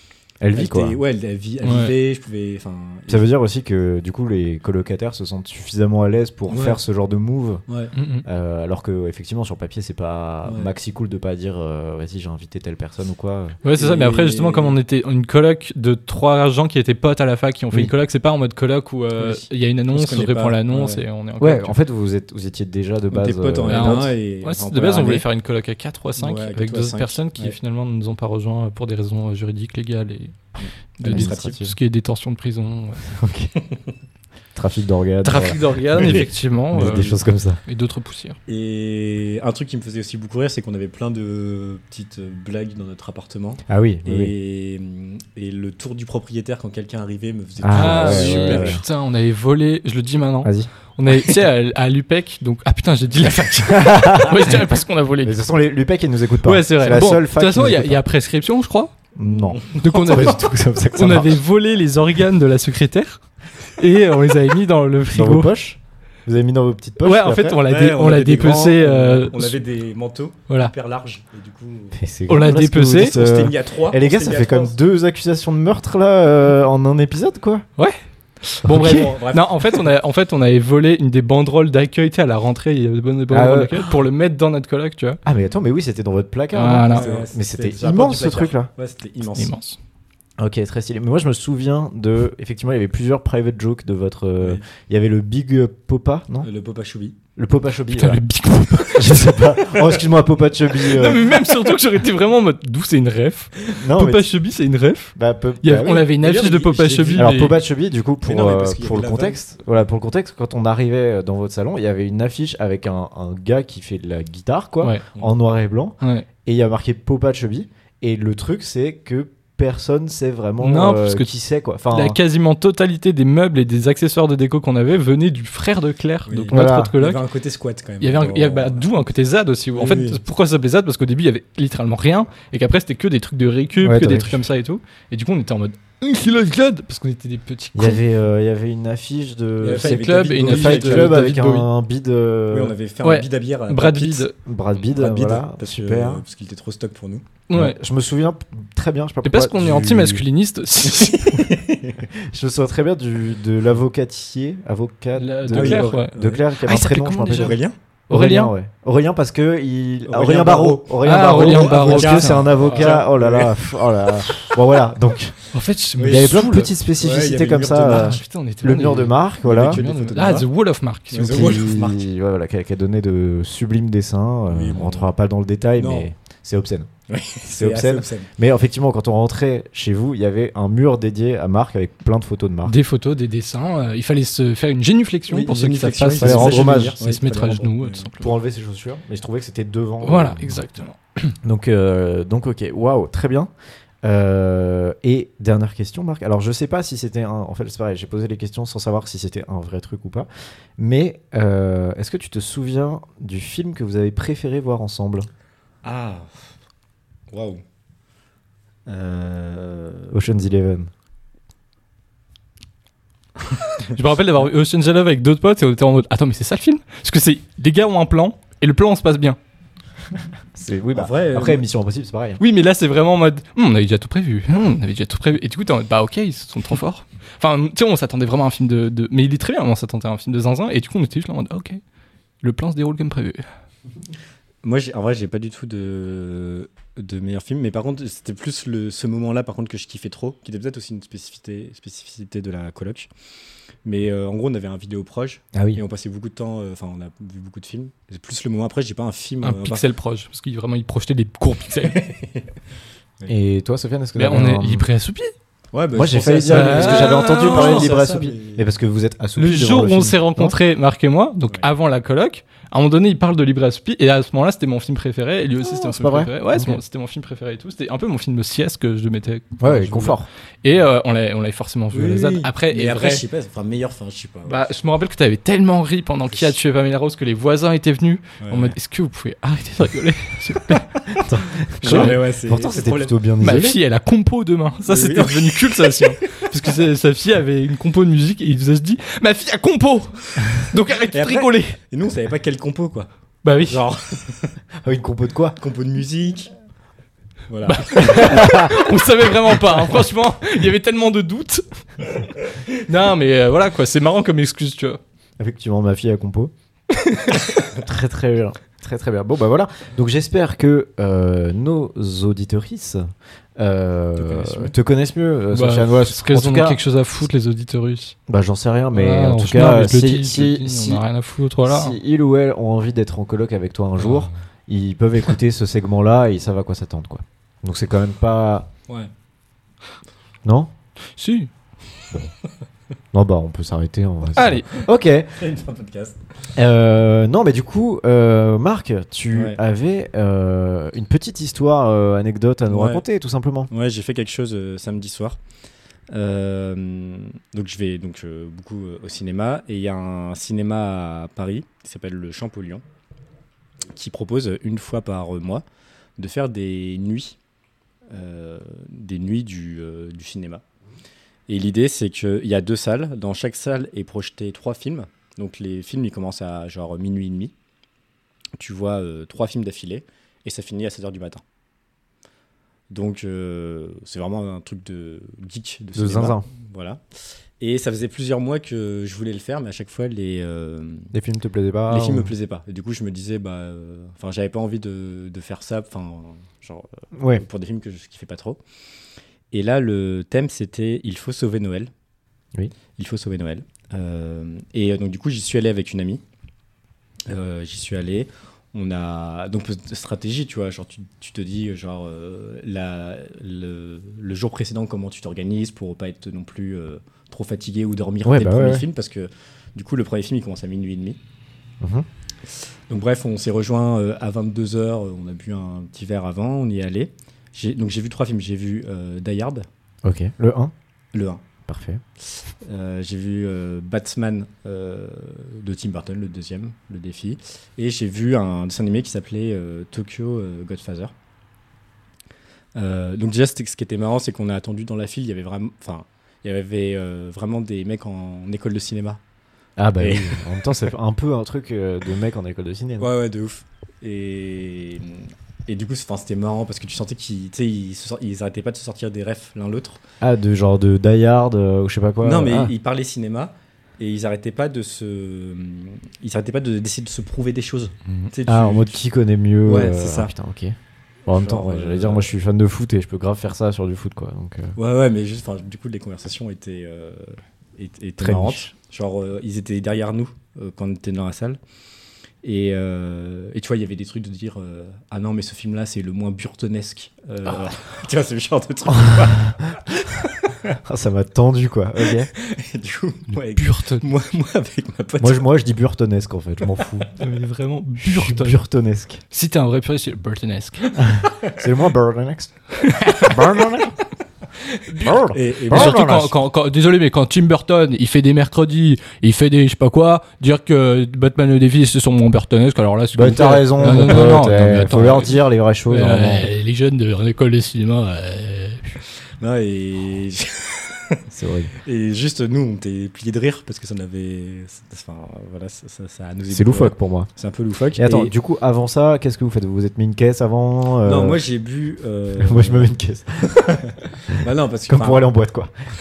Elle vit, était- quoi. Ouais, elle, elle vit- elle Ouais. vivait, je pouvais. Enfin, Ça veut dire aussi que du coup les colocataires se sentent suffisamment à l'aise pour Ouais. faire ce genre de move, ouais. Mm, mm. euh, alors que effectivement sur papier c'est pas Ouais. maxi cool de pas dire euh, vas-y j'ai invité telle personne ou quoi. Ouais, c'est ça, mais Et- après, justement, comme on était une coloc de trois gens qui étaient potes à la fac, qui ont fait Oui. une coloc, c'est pas en mode coloc où euh, Oui. il y a une On annonce, se on, connaît répond pas, l'annonce ouais. et on est en Ouais, coloc, tu en fait vous êtes vous étiez déjà de base. Tes potes en euh, N1. potes. L1 et. Ouais, enfin, de base, on première voulait année. faire une coloc à 4 ou à 5 Ouais, avec quatre ou à deux autres cinq, personnes qui ouais. finalement ne nous ont pas rejoints pour des raisons euh, juridiques, légales et de Administratives. tout ce qui est détention de prison, ouais. trafic d'organes, trafic d'organes, Des- effectivement, voilà. euh, des, des choses comme ça. et d'autres poussières. Et un truc qui me faisait aussi beaucoup rire, c'est qu'on avait plein de petites blagues dans notre appartement. Ah oui. oui, oui. Et, et le tour du propriétaire quand quelqu'un arrivait me faisait Ah, toujours ouais, super ouais, Ah. rire. putain, on avait volé, je le dis maintenant, Vas-y. on avait, tu sais, à, à l'UPEC, donc, ah putain, j'ai dit la fac. ouais, je dirais parce qu'on a volé. Mais de toute façon les- l'UPEC ils nous écoutent pas. Ouais, c'est vrai. la Bon, seule de toute fac. qui façon, nous il y a- écoute il y a prescription, je crois. pas. Non. Donc on C'est avait, pas du tout comme ça que ça on marche. avait volé les organes de la secrétaire et on les avait mis dans le dans vos frigo. poches. Vous avez mis dans vos petites poches. ouais, et en fait, après- on l'a Ouais, dé- on l'a avait des dépecé. grands, euh, on avait des manteaux voilà. hyper larges. Et du coup, Mais c'est on l'a dégueulasse que vous dépecé. dites, on euh, s'était mis à trois. Et les gars, on ça s'était fait mis comme à trois. deux accusations de meurtre là euh, en un épisode quoi. Ouais. Bon, Ok. bref. Bon, bref. Non, en fait, on a, en fait, on avait volé une des banderoles d'accueil, tu sais, à la rentrée, il y avait des bonnes banderoles Ah ouais. d'accueil pour le mettre dans notre coloc, tu vois. Ah mais attends, mais oui, c'était dans votre placard. Voilà. non Ouais, ouais, Mais c'était sur la porte immense du ce placard. truc là. Ouais, c'était immense. Immense. immense. Ok, très stylé. Mais moi je me souviens de effectivement, il y avait plusieurs private jokes de votre euh, Ouais. il y avait le Big Popa, non Euh, Le Popa Choubi. Le Popa Chobi. Putain, voilà. le Big Pop. Je sais pas. Oh, excuse-moi, Popa Chobi. Non, mais même surtout que j'aurais été vraiment en mode d'où c'est une ref euh, Non, mais- Popa Chubby, c'est une ref bah, peu- Il y a- bah oui. On avait une D'ailleurs, affiche de il- je Popa l'ai vu. Chubby. Alors, mais- Popa Chubby, du coup, pour, Mais non, mais euh, parce qu'il y pour avait le la contexte, voilà, pour le contexte, quand on arrivait euh, dans votre salon, il y avait une affiche avec un, un gars qui fait de la guitare, quoi, Ouais. en noir et blanc, Ouais. et il y a marqué Popa Chubby. Et le truc, c'est que personne sait vraiment Non, euh, parce que qui c'est, quoi. Enfin, La quasiment totalité des meubles et des accessoires de déco qu'on avait venaient du frère de Claire, Oui. donc Voilà. notre autre Il y avait coloc. un côté squat quand même. euh, Il y avait, un- il y avait- bah, Dans- d'où un côté ZAD aussi. où- en Oui, fait, oui. pourquoi ça s'appelait ZAD Parce qu'au début, il y avait littéralement rien et qu'après, c'était que des trucs de récup, Ouais, que de des récup. trucs comme ça et tout. Et du coup, on était en mode Hum, c'est le ZAD parce qu'on était des petits il y cons. avait, euh, il y avait une affiche Il y de avait C'est avec club David et une Bowie, affiche Fight avec, de Club David avec un, Bowie. un bid, euh, Oui, on avait fait Ouais. un bid à bière. à la Brad Pitt. Pitt. Brad Bid, Brad Pitt, voilà, parce que- super. Parce qu'il était trop stock pour nous. Ouais. Ouais, Je me souviens p- très bien, je sais pas Et parce pourquoi, qu'on est du- anti-masculiniste, si- Je me souviens très bien du, de l'avocatier, avocat La- de, de Claire, Claire, ouais. de Claire, qui avait Ah, un il s'appelait prénom, je me comment rappelle. déjà Aurélien Aurélien. ouais. Aurélien parce que il Aurélien Aurélien Barrault. Aurélien Ah, Aurélien Barrault, Parce que putain. c'est un avocat. Oh là là. pff, Oh là. là. Bon voilà. Donc En fait, je me il y avait saoule. Ah, plein de petites Ouais, il y spécificités avait comme le mur de ça. euh, marque. Putain, on était Le on mur est- de marque, voilà. avait le que mur des de- photos de Ah, marque. The Wall of Mark. s'il Ouais, vous The plaît. Wall. Wolf Mark. Qui, ouais, voilà, qui a, qui a donné de sublimes dessins. euh, Oui, on bon. rentrera pas dans le détail, Non. mais c'est obscène. C'est obscène. assez Mais effectivement, quand on rentrait chez vous, il y avait un mur dédié à Marc avec plein de photos de Marc. Des photos, des dessins. euh, il fallait se faire une génuflexion Oui, pour une ceux qui savent génuflexion, pas. il c'est- fallait rendre c'est- hommage. C'est se Oui, mettre à fallait rendre genoux, euh, hommage. tout simplement. Pour enlever ses chaussures, mais je trouvais que c'était devant. euh, Voilà, exactement. Donc, euh, donc ok, waouh, très bien. Euh, et dernière question, Marc. Alors, je sais pas si c'était un. En fait, c'est pareil, j'ai posé les questions sans savoir si c'était un vrai truc ou pas. Mais euh, est-ce que tu te souviens du film que vous avez préféré voir ensemble Ah. Waouh. Euh... Ocean's Eleven. Je me rappelle d'avoir vu Ocean's Eleven avec d'autres potes et on était en mode Attends, mais c'est ça le film Parce que c'est les gars ont un plan et le plan on se passe bien. C'est oui, bah, En vrai, euh, après Mission Impossible, c'est pareil. hein. Oui, mais là c'est vraiment en mode Hum, On avait déjà tout prévu. Hum, on avait déjà tout prévu. Et du coup, t'es en mode Bah ok, ils sont trop forts. Enfin, tu sais, on s'attendait vraiment à un film de, de- Mais il est très bien, on s'attendait à un film de zinzin et du coup, on était juste là en mode Ah, Ok, le plan se déroule comme prévu. Moi, j'ai- en vrai, j'ai pas du tout de, de meilleur film, mais par contre, c'était plus le, ce moment-là, par contre, que je kiffais trop, qui était peut-être aussi une spécificité, spécificité de la coloc. Mais euh, en gros, on avait un vidéo proche Ah et on passait beaucoup de temps, euh, enfin, on a vu beaucoup de films. C'est plus le moment après, j'ai pas un film. Un euh, pixel proche, parce qu'il vraiment il projetait des courts pixels. Et toi, Sofiane, est-ce que mais t'avais on un- est libre et assoupi. enfin- Ouais, bah, Moi, je j'ai pensais failli à dire ça, mais parce que Ah, j'avais entendu non, parler non, de Libre ça, Assoupi. mais- Mais parce que vous êtes assoupi. le devant jour où on film. s'est rencontrés, Marc et moi, donc Ouais. avant la coloc, à un moment donné, il parle de Libre Aspi, et à ce moment-là, c'était mon film préféré, et lui aussi, Ah, c'était mon c'est film pas vrai préféré. Ouais, c'est Ok. mon- c'était mon film préféré et tout. C'était un peu mon film de sieste que je mettais. Ouais, je ouais, voulais. confort. Et euh, on l'avait on l'avait forcément vu à la Oui, ZAD. oui. Après, Mais et après, vrai, je sais pas, enfin, meilleur, enfin, je sais pas. bah, je me rappelle que t'avais tellement ri pendant qui a tué Pamela Rose que les voisins étaient venus Ouais. en mode Est-ce que vous pouvez arrêter de rigoler s'il vous plaît Genre, Genre, mais ouais, c'est- Pourtant, c'est c'était le problème. plutôt bien Ma isolé. fille, elle a compo demain. Ça, Oui, c'était oui. devenu culte, ça aussi. hein. Parce que sa- sa fille avait une compo de musique et il faisait se dit Ma fille a compo Donc arrêtez Et de après- rigoler Et nous, on savait pas quel compo, quoi. Bah oui. Genre, Ah, Une compo de quoi compo de musique. Voilà. On savait vraiment pas, hein. franchement, il y avait tellement de doutes. non, mais euh, voilà quoi, c'est marrant comme excuse, tu vois. Effectivement, ma fille à compo. très très bien. Très très bien. Bon bah voilà. Donc j'espère que euh, nos auditorices euh, Te connaissent mieux. te connaissent mieux. euh, Bah, Sofiane. Voilà, parce qu'elles en en tout ont cas, quelque chose à foutre, les auditorus. bah, j'en sais rien, mais Voilà, en on tout se marre, cas, mais je le si, dis, je le si, dis, si- on a rien à foutre, voilà. Ah. si ils ou elles ont envie d'être en coloc avec toi un jour, ils peuvent écouter ce segment-là et ils savent à quoi s'attendre quoi. Donc c'est quand même pas Ouais. non Si. non bah on peut s'arrêter. en vrai, c'est- Allez, Ok. Un podcast. Euh, non, mais du coup, euh, Marc, tu Ouais. avais euh, une petite histoire, euh, anecdote à nous Ouais. raconter, tout simplement. Ouais, j'ai fait quelque chose euh, samedi soir. Euh, donc je vais donc euh, beaucoup euh, au cinéma et il y a un cinéma à Paris qui s'appelle le Champollion qui propose euh, une fois par euh, mois de faire des nuits, euh, des nuits du, euh, du cinéma. Et l'idée c'est qu'il y a deux salles, dans chaque salle est projeté trois films. Donc les films ils commencent à genre minuit et demi. Tu vois euh, trois films d'affilée et ça finit à 7h du matin. Donc euh, c'est vraiment un truc de geek de, De cinéma. zinzin, Voilà. Et ça faisait plusieurs mois que je voulais le faire, mais à chaque fois, les, euh, les films te plaisaient pas les films ou- me plaisaient pas. Et du coup, je me disais, bah, euh, enfin, j'avais pas envie de, de faire ça, enfin, genre, euh, Ouais. pour des films que je kiffais pas trop. Et là, le thème, c'était Il faut sauver Noël. Oui. Il faut sauver Noël. Euh, et euh, donc, du coup, j'y suis allé avec une amie. Euh, J'y suis allé. On a donc euh, stratégie, tu vois, genre tu, tu te dis genre euh, la, le, le jour précédent comment tu t'organises pour pas être non plus euh, trop fatigué ou dormir Ouais, dès bah le ouais, premier ouais. film parce que du coup le premier film il commence à minuit et demi. Mhm. Donc bref, on s'est rejoint euh, à 22h, on a bu un petit verre avant, on y est allé. J'ai- Donc j'ai vu trois films, j'ai vu euh, Die Hard, Ok. Le 1, le 1. parfait. Euh, j'ai vu euh, Batman euh, de Tim Burton, le deuxième, le défi. Et j'ai vu un dessin animé qui s'appelait euh, Tokyo euh, Godfather. Euh, donc déjà, c'était- ce qui était marrant, c'est qu'on a attendu dans la file, il y avait vraiment, enfin, il y avait euh, vraiment des mecs en, en école de cinéma. Ah bah Et- oui. En même temps, c'est un peu un truc euh, de mec en école de ciné. non Ouais, ouais, de ouf. Et, et du coup, c'est- enfin, c'était marrant parce que tu sentais qu'ils tu sais, ils se sor- ils arrêtaient pas de se sortir des refs l'un l'autre. Ah, de genre de Die Hard euh, ou je sais pas quoi. non, mais Ah. ils parlaient cinéma et ils arrêtaient pas de se, ils arrêtaient pas de- d'essayer de se prouver des choses. Tu sais, Ah, tu- en mode qui connaît mieux. Ouais, euh, c'est ça. ah, putain, ok. Bon, en même temps, Genre, ouais, euh, j'allais dire, moi je suis fan de foot et je peux grave faire ça sur du foot quoi. Donc, euh, Ouais, ouais, mais juste, enfin, du coup, les conversations étaient, euh, étaient- étaient Très marrantes. niche. Genre, euh, ils étaient derrière nous euh, quand on était dans la salle. Et, euh, et tu vois, il y avait des trucs de dire euh, Ah non, mais ce film-là, c'est le moins burtonesque. Euh, Tu vois, c'est le genre de truc. ah, ça m'a tendu quoi. Ok. Et du coup, moi, avec, Burton. moi, moi, avec ma pote. moi, je, moi je dis burtonesque en fait, je m'en fous. Mais vraiment Je suis Burton. burtonesque. Si t'es un vrai puriste, c'est Burtonesque. C'est le moins burtonesque. burtonesque. Burton. et, et Mais Oh, moi, surtout non, quand, là, quand- quand- désolé, mais quand Tim Burton, il fait des mercredis, il fait des je sais pas quoi, dire que Batman le défi, ce sont mon Burtonesque, alors là, c'est Bah comme t'as ça. raison, Non, mon non, non, pote, non, non, eh, mais attends, faut leur dire les vraies choses. euh, hein, non. les jeunes de l'école de cinéma, euh, non, et, C'est horrible. et juste, nous, on était pliés de rire parce que ça nous avait. Enfin, voilà, ça, ça, ça nous C'est éblouit. loufoque pour moi. C'est un peu loufoque. Et attends, Et- du coup, avant ça, qu'est-ce que vous faites Vous vous êtes mis une caisse avant euh, Non, moi, j'ai bu. euh, moi, je me mets une caisse. Bah non, parce que. Comme enfin, pour aller en boîte quoi.